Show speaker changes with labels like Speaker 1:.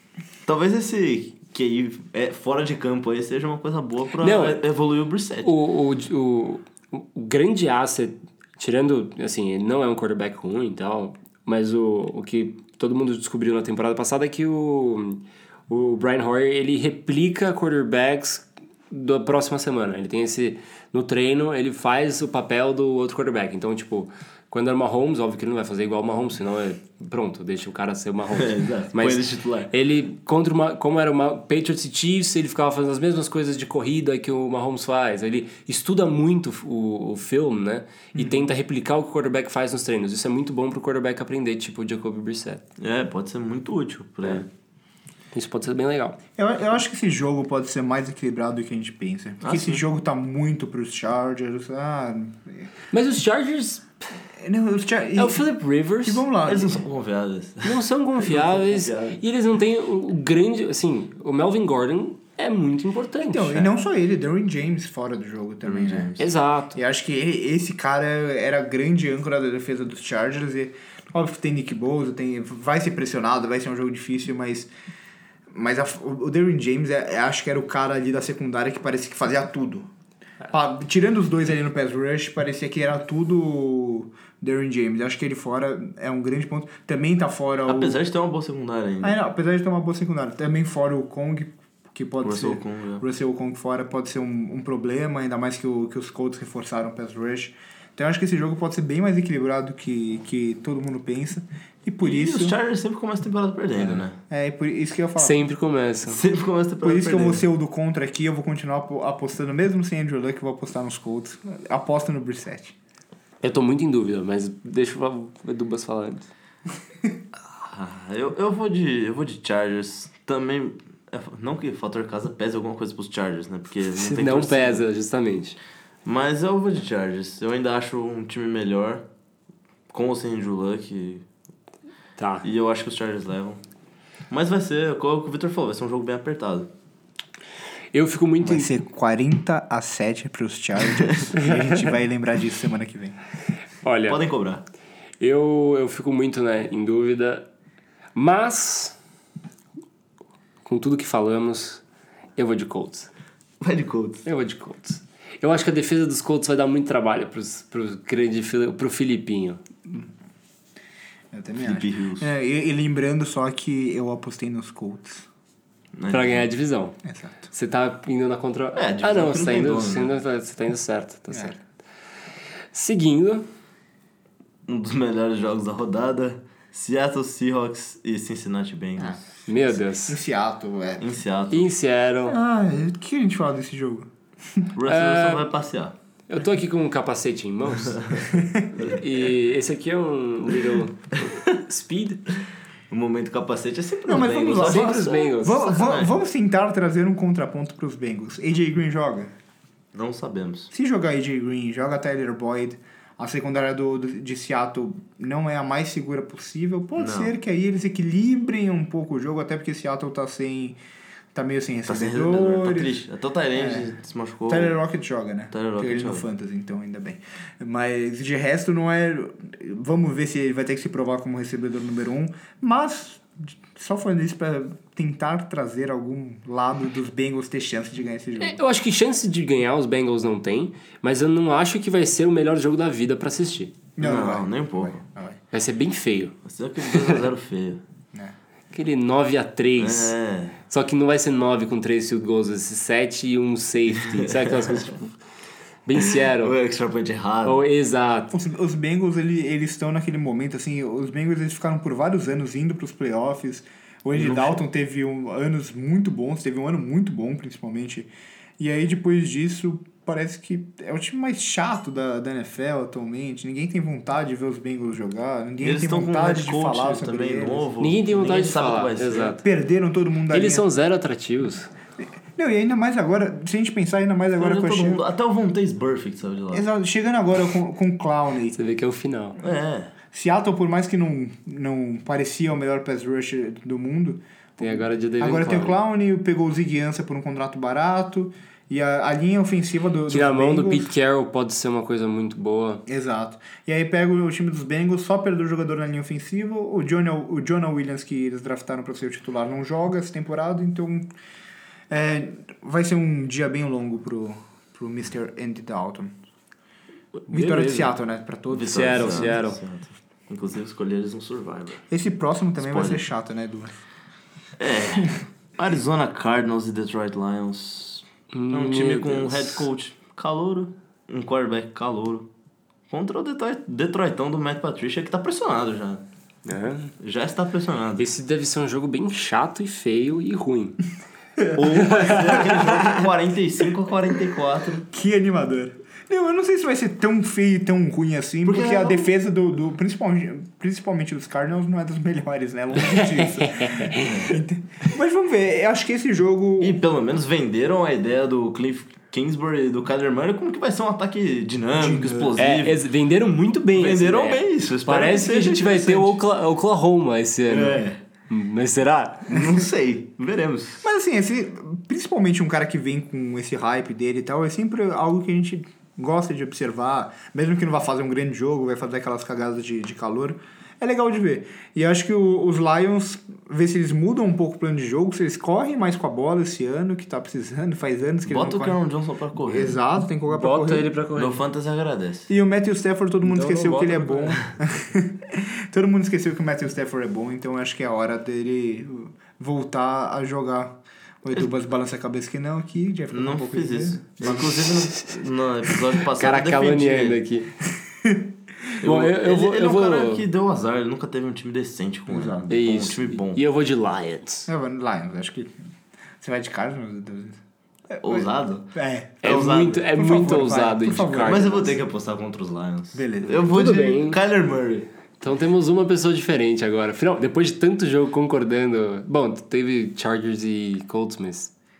Speaker 1: Talvez esse QI é, fora de campo aí seja uma coisa boa pra
Speaker 2: Não,
Speaker 3: é-
Speaker 1: e- evoluir o Brissett.
Speaker 2: O, o, o, o grande asset, tirando, assim, ele não é um quarterback ruim e tal, mas o, o que todo mundo descobriu na temporada passada é que o, o Brian Hoyer, ele replica quarterbacks da próxima semana. Ele tem esse... No treino, ele faz o papel do outro quarterback. Então, tipo... Quando era o Mahomes, óbvio que ele não vai fazer igual o Mahomes, senão é pronto, deixa o cara ser o Mahomes.
Speaker 1: É, exato. Põe ele titular.
Speaker 2: Ele, contra uma, como era uma Patriots e Chiefs, ele ficava fazendo as mesmas coisas de corrida que o Mahomes faz. Ele estuda muito o, o filme, né? E tenta replicar o que o quarterback faz nos treinos. Isso é muito bom pro quarterback aprender, tipo o Jacoby Brissett.
Speaker 1: É, pode ser muito útil pra ele.
Speaker 2: Isso pode ser bem legal.
Speaker 3: Eu, eu acho que esse jogo pode ser mais equilibrado do que a gente pensa. Porque
Speaker 1: Ah,
Speaker 3: esse jogo tá muito pros Chargers. Ah,
Speaker 2: Mas os Chargers...
Speaker 3: é- não, os Char- e,
Speaker 2: É o É Philip Rivers.
Speaker 3: e vamos lá.
Speaker 1: Eles não são confiáveis.
Speaker 2: Não são confiáveis.
Speaker 1: confiáveis.
Speaker 2: e eles não têm o o grande... Assim, o Melvin Gordon é muito importante.
Speaker 3: Então, e não só ele, Darren James fora do jogo também, né?
Speaker 2: Exato.
Speaker 3: Eu acho que ele- esse cara era a grande âncora da defesa dos Chargers e óbvio que tem Nick Bosa, tem vai ser pressionado, vai ser um jogo difícil, mas mas a- o Darren James é, é- acho que era o cara ali da secundária que parecia que fazia tudo. Pa- tirando os dois ali no pass rush, parecia que era tudo o Darren James. Acho que ele fora é um grande ponto. Também tá fora o
Speaker 1: Apesar de ter uma boa secundária ainda.
Speaker 3: ah, não, apesar de ter uma boa secundária. Também fora o Kong, que pode
Speaker 1: Russell
Speaker 3: ser.
Speaker 1: Kong, é.
Speaker 3: Russell Kong fora pode ser um, um problema, ainda mais que, o, que os Colts reforçaram o pass rush. Então eu acho que esse jogo pode ser bem mais equilibrado que, que todo mundo pensa. E por
Speaker 1: e
Speaker 3: isso.
Speaker 1: os Chargers sempre começam a temporada perdendo, né?
Speaker 3: É, e por isso que eu ia falar.
Speaker 2: Sempre começam.
Speaker 1: Sempre começam a temporada
Speaker 3: Por isso que eu
Speaker 1: perdendo.
Speaker 3: vou ser o do contra aqui, eu vou continuar apo- apostando, mesmo sem Andrew Luck, eu vou apostar nos Colts. Aposta no Brissette.
Speaker 2: Eu tô muito em dúvida, mas deixa o Edubas falar antes.
Speaker 1: Ah, eu, eu vou de. Eu vou de Chargers. Também. é, Não que o fator casa pese alguma coisa pros Chargers, né? Porque não tem
Speaker 2: Não
Speaker 1: torcida.
Speaker 2: pesa, justamente.
Speaker 1: Mas eu vou de Chargers. Eu ainda acho um time melhor. Com ou sem Andrew Luck.
Speaker 2: Tá.
Speaker 1: E eu acho que os Chargers levam. Mas vai ser, como o Victor falou, vai ser um jogo bem apertado.
Speaker 2: Eu fico muito.
Speaker 3: Vai ser 40 a 7 pros Chargers. e a gente vai lembrar disso semana que vem. É.
Speaker 2: Olha,
Speaker 1: Podem cobrar.
Speaker 2: eu, eu fico muito né, em dúvida. Mas, com tudo que falamos, eu vou de Colts.
Speaker 1: Vai de Colts.
Speaker 2: Eu vou de Colts. Eu acho que a defesa dos Colts vai dar muito trabalho pros, pros grande, Fili- pro Filipinho.
Speaker 3: Eu também
Speaker 1: Felipe
Speaker 3: acho.
Speaker 1: Rios.
Speaker 3: É, e, e lembrando só que eu apostei nos Colts.
Speaker 1: Né?
Speaker 2: Pra ganhar a divisão.
Speaker 3: Exato.
Speaker 2: Você tá indo na contra.
Speaker 1: É, a divisão
Speaker 2: ah, não, você
Speaker 1: que não
Speaker 2: tá,
Speaker 1: tem
Speaker 2: indo,
Speaker 1: dono,
Speaker 2: você,
Speaker 1: né? É.
Speaker 2: ainda tá- você tá indo certo. Tá certo. Seguindo,
Speaker 1: Um dos melhores jogos da rodada. Seattle Seahawks e Cincinnati Bengals.
Speaker 2: meu Deus.
Speaker 3: Seattle, é.
Speaker 1: Em Seattle.
Speaker 2: Em
Speaker 1: É.
Speaker 2: Seattle.
Speaker 3: Ah, o que a gente fala desse jogo?
Speaker 1: Russell
Speaker 2: É.
Speaker 1: Wilson vai passear.
Speaker 2: Eu tô aqui com um capacete em mãos. e esse aqui é um Little Speed.
Speaker 1: O momento capacete é sempre
Speaker 3: Não,
Speaker 1: os
Speaker 3: mas
Speaker 1: Bengals.
Speaker 3: vamos lá.
Speaker 2: Sempre os
Speaker 3: Nossa.
Speaker 2: Bengals.
Speaker 3: Vamos, vamos, vamos tentar trazer um contraponto pros Bengals. AJ Green joga.
Speaker 1: Não sabemos.
Speaker 3: Se jogar AJ Green, joga Tyler Boyd. A secundária do, do- de Seattle não é a mais segura possível. Pode
Speaker 1: Não.
Speaker 3: ser que aí eles equilibrem um pouco o jogo, até porque Seattle tá sem. tá meio sem
Speaker 1: Tá sem
Speaker 3: recebedores.
Speaker 1: recebedor, tá triste. Até o Tyrande se machucou.
Speaker 3: Tyler Rocket joga, né?
Speaker 1: Tyler Lockett
Speaker 3: Tem ele no
Speaker 1: joga.
Speaker 3: Fantasy, então ainda bem. Mas de resto não é. Vamos ver se ele vai ter que se provar como recebedor número um. Mas só falando isso pra tentar trazer algum lado dos Bengals ter chance de ganhar esse jogo.
Speaker 2: É, Eu acho que chance de ganhar os Bengals não tem, mas eu não acho que vai ser o melhor jogo da vida pra assistir.
Speaker 1: Não,
Speaker 3: vai.
Speaker 1: nem um pouco.
Speaker 3: Não vai.
Speaker 2: Vai ser bem feio.
Speaker 1: Mas é aquele 2x0 feio.
Speaker 3: né?
Speaker 2: Aquele 9 a 3
Speaker 1: É.
Speaker 2: Só que não vai ser 9 com 3 field goals, vai ser 7 e um safety. Sabe aquelas coisas tipo. Bem
Speaker 1: O
Speaker 2: Seattle.
Speaker 1: extra point é errado.
Speaker 2: Ou exato.
Speaker 3: Os, os Bengals, ele, eles estão naquele momento, assim, os Bengals eles ficaram por vários anos indo para os playoffs. O Andy Dalton teve um, anos muito bons, teve um ano muito bom, principalmente. E aí, depois disso, parece que é o time mais chato da, da NFL atualmente. Ninguém tem vontade de ver os Bengals jogar, ninguém
Speaker 1: Eles
Speaker 3: tem
Speaker 1: estão com um
Speaker 3: vontade
Speaker 1: head
Speaker 3: de
Speaker 1: coach
Speaker 3: falar sobre
Speaker 1: também
Speaker 3: eles.
Speaker 1: novo.
Speaker 2: Ninguém tem vontade de
Speaker 1: sabe o que
Speaker 2: falar.
Speaker 1: vai ser.
Speaker 2: Exato.
Speaker 3: Perderam todo mundo da
Speaker 2: Eles
Speaker 3: linha.
Speaker 2: são zero atrativos.
Speaker 3: Não, e ainda mais agora, se a gente pensar ainda mais agora
Speaker 1: Olha
Speaker 3: com a
Speaker 1: todo
Speaker 3: che-
Speaker 1: mundo- até o Vontaze Burfict sabe de lá.
Speaker 3: Exato, Chegando agora com, com o Clowney,
Speaker 2: Você vê que é o final.
Speaker 1: É.
Speaker 3: Seattle, por mais que não, não parecia o melhor pass rusher do mundo,
Speaker 2: Tem agora de David
Speaker 3: agora tem o Clown, pegou o Ziggy Ansah por um contrato barato, E a, a linha ofensiva do. dos
Speaker 2: Que na mão do
Speaker 3: Bengals-
Speaker 2: Pete Carroll pode ser uma coisa muito boa.
Speaker 3: Exato. E aí pega o time dos Bengals, só perdeu o jogador na linha ofensiva. O Jonah, o Jonah Williams, que eles draftaram para ser o titular, não joga essa temporada, então é, vai ser um dia bem longo pro, pro Mr. Andy Dalton. Vitória
Speaker 2: Beleza.
Speaker 3: de Seattle, né? Pra todos.
Speaker 2: Seattle,
Speaker 1: Exato,
Speaker 2: Seattle.
Speaker 1: exato. Inclusive escolher eles um Survivor.
Speaker 3: Esse próximo também vai
Speaker 1: Spoiler.
Speaker 3: ser chato, né, Edu?
Speaker 1: É. Arizona Cardinals e Detroit Lions. É um
Speaker 2: Meu
Speaker 1: time com um
Speaker 2: Deus.
Speaker 1: head coach calouro, um quarterback calouro. Contra o Detroit, Detroitão do Matt Patricia, que tá pressionado já.
Speaker 2: É.
Speaker 1: Já está pressionado.
Speaker 2: Esse deve ser um jogo bem chato e feio e ruim.
Speaker 1: Ou vai ser aquele jogo 45 a 44.
Speaker 3: Que animador. Não, eu não sei se vai ser tão feio e tão ruim assim, porque,
Speaker 1: Porque
Speaker 3: a
Speaker 1: não-
Speaker 3: defesa do, do principalmente, principalmente dos Cardinals não é das melhores, né? Longe disso. Mas vamos ver. Eu acho que esse jogo.
Speaker 1: E pelo menos venderam a ideia do Cliff Kingsbury e do Kyler Murray como que vai ser um ataque dinâmico, explosivo.
Speaker 2: É, eles venderam muito bem. essa
Speaker 1: venderam
Speaker 2: ideia.
Speaker 1: bem isso. espero
Speaker 2: Parece que a
Speaker 1: seja
Speaker 2: gente vai ter o
Speaker 1: interessante.
Speaker 2: Ocla- Oklahoma esse ano.
Speaker 1: É,
Speaker 2: Mas será?
Speaker 1: não sei. Veremos.
Speaker 3: Mas assim, esse, principalmente um cara que vem com esse hype dele e tal, é sempre algo que a gente gosta de observar. Mesmo que não vá fazer um grande jogo, vai fazer aquelas cagadas de, de calor. É legal de ver. E eu acho que o- os Lions, ver se eles mudam um pouco o plano de jogo, se eles correm mais com a bola esse ano, que tá precisando, faz anos que
Speaker 1: Bota
Speaker 3: eles
Speaker 1: o
Speaker 3: não
Speaker 1: Cameron Johnson pra correr.
Speaker 3: Exato, tem que colocar pra
Speaker 2: Bota
Speaker 3: correr.
Speaker 2: ele pra correr.
Speaker 1: Meu fantasy agradece.
Speaker 3: E o Matthew Stafford, todo mundo
Speaker 2: Então
Speaker 3: esqueceu
Speaker 2: não
Speaker 3: que ele é
Speaker 2: bota
Speaker 3: bom. todo mundo esqueceu que o Matthew Stafford é bom, então acho que é hora dele voltar a jogar. O Edu Bas- balança a cabeça que não aqui, já ficou um
Speaker 1: Não
Speaker 3: pouco
Speaker 1: fiz
Speaker 3: de-
Speaker 1: isso. Inclusive, no, no episódio
Speaker 2: O
Speaker 1: passado.
Speaker 2: cara
Speaker 1: eu defendi
Speaker 2: caluniando
Speaker 1: ele.
Speaker 2: aqui.
Speaker 1: Eu-
Speaker 2: Bom, eu- eu
Speaker 1: ele,
Speaker 2: vou-
Speaker 1: ele
Speaker 2: eu
Speaker 1: é um
Speaker 2: vou-
Speaker 1: cara que deu azar, ele nunca teve um time decente com ele.
Speaker 3: Exato.
Speaker 1: Bom,
Speaker 2: É isso.
Speaker 1: Um time bom.
Speaker 2: E eu vou de Lions.
Speaker 3: É, Lions, acho que. Você vai de cara, meu Deus.
Speaker 1: Ousado.
Speaker 3: É.
Speaker 2: É,
Speaker 1: ousado.
Speaker 2: muito, é
Speaker 3: Por
Speaker 2: muito
Speaker 3: favor,
Speaker 2: ousado
Speaker 3: vai, por
Speaker 2: de
Speaker 3: favor.
Speaker 2: Cardinals.
Speaker 1: Mas eu vou ter que apostar contra os Lions.
Speaker 3: Beleza.
Speaker 1: Eu vou
Speaker 2: é Tudo
Speaker 1: de
Speaker 2: bem.
Speaker 1: Kyler Murray.
Speaker 2: Então temos uma pessoa diferente agora. Afinal, depois de tanto jogo concordando. Bom, teve Chargers e Colts, mas